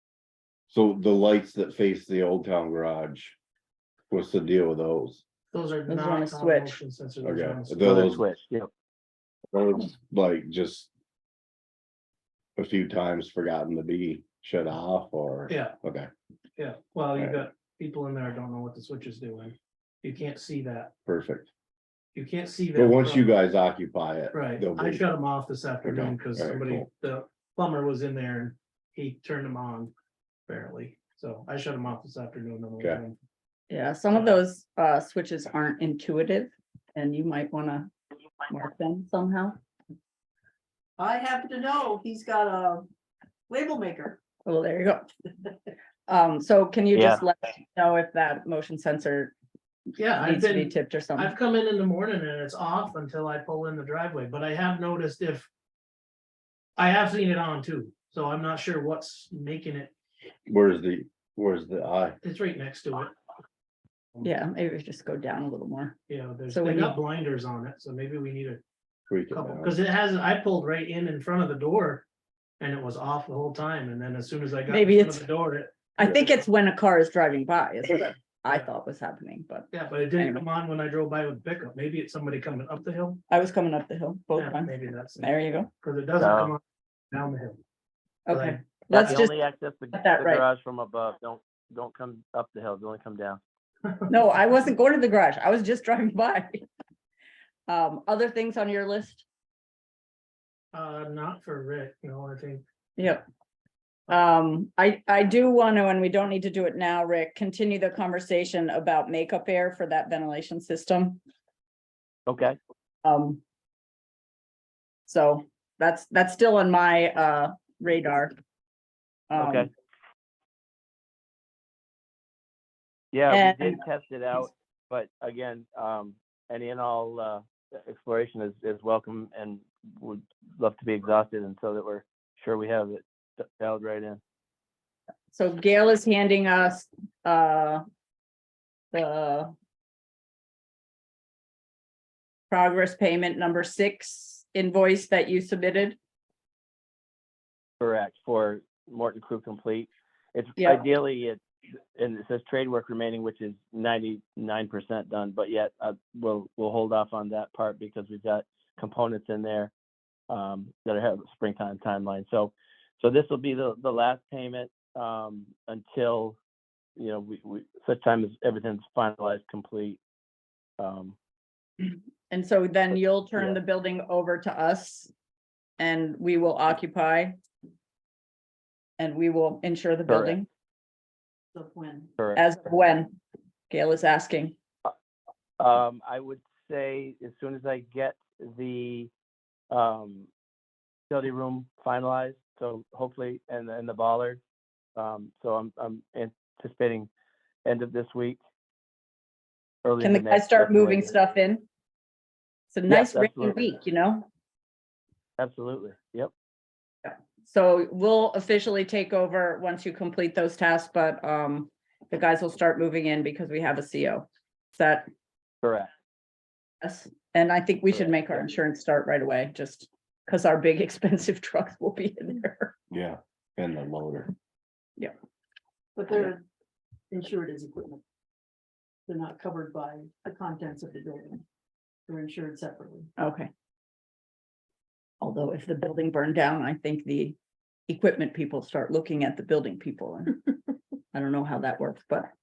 So the lights that face the old town garage, what's the deal with those? Those are Those are on a not switch. common motion sensors. Okay, those are on so a switch. those- Another switch, yep. Those like just a few times forgotten to be shut off or? Yeah, Okay, yeah. Well, you Alright. got people in there don't know what the switch is doing. You can't see that. perfect. You can't see that. But once from- you guys occupy it. Right, they'll I be- shut them off this afternoon Okay, because alright, somebody, cool. the plumber was in there and he turned them on apparently. So I shut them off this afternoon. and we Okay. went- Yeah, some of Yeah. those uh switches aren't intuitive and you might wanna mark them somehow. I happen to know he's got a label maker. Well, Oh, there you go. Um, so can you just let us know if that motion sensor Yeah, I've needs to be been, tipped or something? I've come in in the morning and it's off until I pull in the driveway, but I have noticed if I have seen it on too, so I'm not sure what's making it. Where's the, where's the eye? It's right next to it. Yeah, maybe we just go down a little more. Yeah, there's, So they we got blinders on it, so maybe we need a Tweak it couple, down. because it has, I pulled right in in front of the door. And it was off the whole time, and then as soon as I got. in Maybe front of it's- The door, it, I Yeah. think it's when a car is driving by is what I Yeah. thought was happening, but yeah, but it didn't Anyway. come on when I drove by with pickup, maybe it's somebody coming up the hill. I was coming up the hill both Yeah, times. Maybe that's, There you go. because it doesn't No. come on down the hill. But I- Okay, That's let's the just, only access to the get that right. garage from above. Don't, don't come up the hill, only come down. no, I wasn't going to the garage. I was just driving by. Um, other things on your list? Uh, not for Rick, no, I think, Yep. Um, I, I do want to, and we don't need to do it now, Rick, continue the conversation about makeup air for that ventilation system. Okay, Um. So that's, that's still on my, uh, radar. Um, Okay. yeah, we did And- test it out, but again, um, any and all, uh, exploration is, is welcome and would love to be exhausted and so that we're sure we have it dialed right in. So Gail is handing us, uh, the progress payment number six invoice that you submitted. Correct, for Morton Crew Complete. It's Yeah. ideally, it, and it says trade work remaining, which is ninety-nine percent done, but yet, uh, we'll, we'll hold off on that part because we've got components in there um, that have a springtime timeline. So, so this will be the, the last payment, um, until, you know, we, we, such time as everything's finalized, complete. Um, And so then you'll turn Yeah. the building over to us and we will occupy. And we will insure the Correct. building So when, correct. as of when Gail is asking. Um, I would say as soon as I get the, um, utility room finalized, so hopefully, and, and the bollard. Um, so I'm, I'm anticipating end of this week. early Can the into guys next, start that's the way moving it is. stuff in? It's a nice Yes, rainy absolutely. week, you know? Absolutely, yep, So we'll officially take over once you complete those tasks, but um, the guys will start moving in because we have a CO. Is That, correct. us? and I think we should Correct, make our yeah. insurance start right away, just because our big expensive trucks will be in there. Yeah, and the loader. but they're insured as equipment. They're not covered by the contents of the building. They're insured separately. Okay. Although if the building burned down, I think the equipment people start looking at the building people and I don't know how that works, but,